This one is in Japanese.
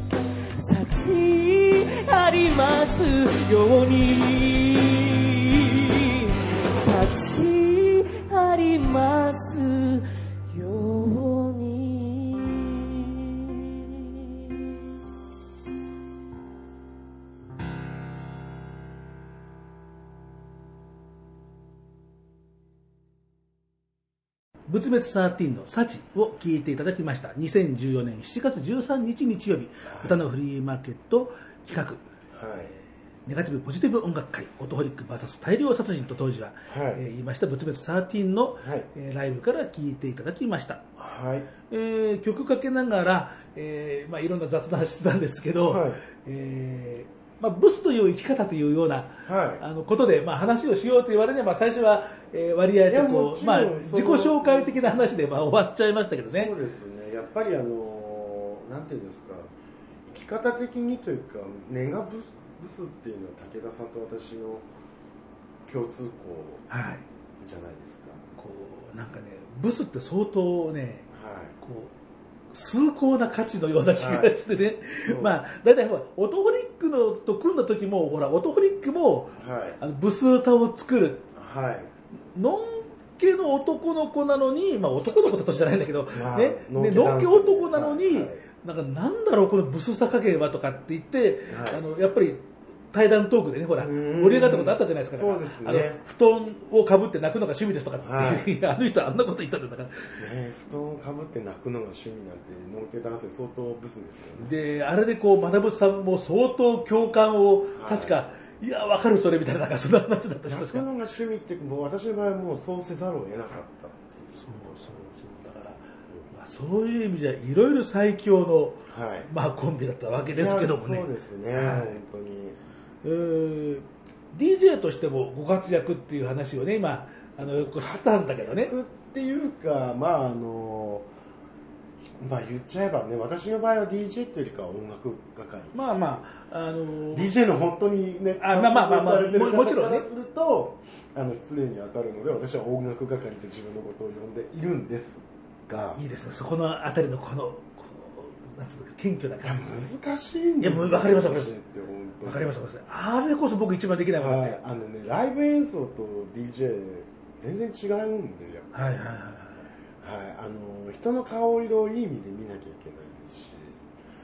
幸ありますように幸ありますように仏滅13のサチを聞いていただきました。2014年7月13日日曜日、歌のフリーマーケット企画、はいネガティブポジティブ音楽会、オートホリック VS 大量殺人と当時は、はいえー言いました、仏滅13の、はいえーライブから聞いていただきました。はいえー曲かけながら、えーまあ、いろんな雑談してたんですけど、はいえーまあ、ブスという生き方というような、はいあのことで、まあ、話をしようと言われれば最初は、えー割合といやもこちう、ろんまあその、自己紹介的な話で、まあ、終わっちゃいましたけどねそうですねやっぱりあのなんていうんですか生き方的にというかネガブスブスっていうのは武田さんと私の共通項はいじゃないですかこうなんかねブスって相当ねはいこう崇高な価値のような気がしてね、はいまあ大体ほらオトホリックのと組んだ時もほらオトホリックもはいあのブス歌を作るはいのんけの男の子なのに、まあ、男の子って年じゃないんだけど、まあねのんねけのんけ男なのに、はいはいなんかなんだろう、このブスさ加減はとかって言って、はいあのやっぱり対談トークでね、ほら、うん盛り上がったことあったじゃないですか、そうですねあの布団をかぶって泣くのが趣味ですとかって、、はいやあの人、あんなこと言ったんだから。ね布団をかぶって泣くのが趣味なんてのんけ男性相当ブスですよねであれでこう学ぶさんも相当共感を確か、い、やわかるそれみたいななんかそんな話だったし泣確くかのが趣味ってもう私の場合はもうそうせざるを得なかったそうそうそうだから、まあ、そういう意味じゃいろいろ最強の、はいまあ、コンビだったわけですけどもいねやそうですね、はい本当にえー DJ としてもご活躍っていう話をね今あのこうしてたんだけどね僕っていうかまああのまあ言っちゃえばね私の場合は DJ っていうよりかは音楽係、まあまああの DJ の本当にねあまあまあまあまあ活躍されてるももちろんね方からするとあの失礼に当たるので私は音楽係と自分のことを呼んでいるんですがいいですねそこのあたりのこのこのなんつうの謙虚ないや感じ難しいんですいやもうわかりましたわかりましたって本当にわかりましたわかりましたあれこそ僕一番できないもんはね、いあのねライブ演奏と DJ 全然違うんでやっぱはいはいはいはいはい、あの人の顔色をいい意味で見なきゃいけないですし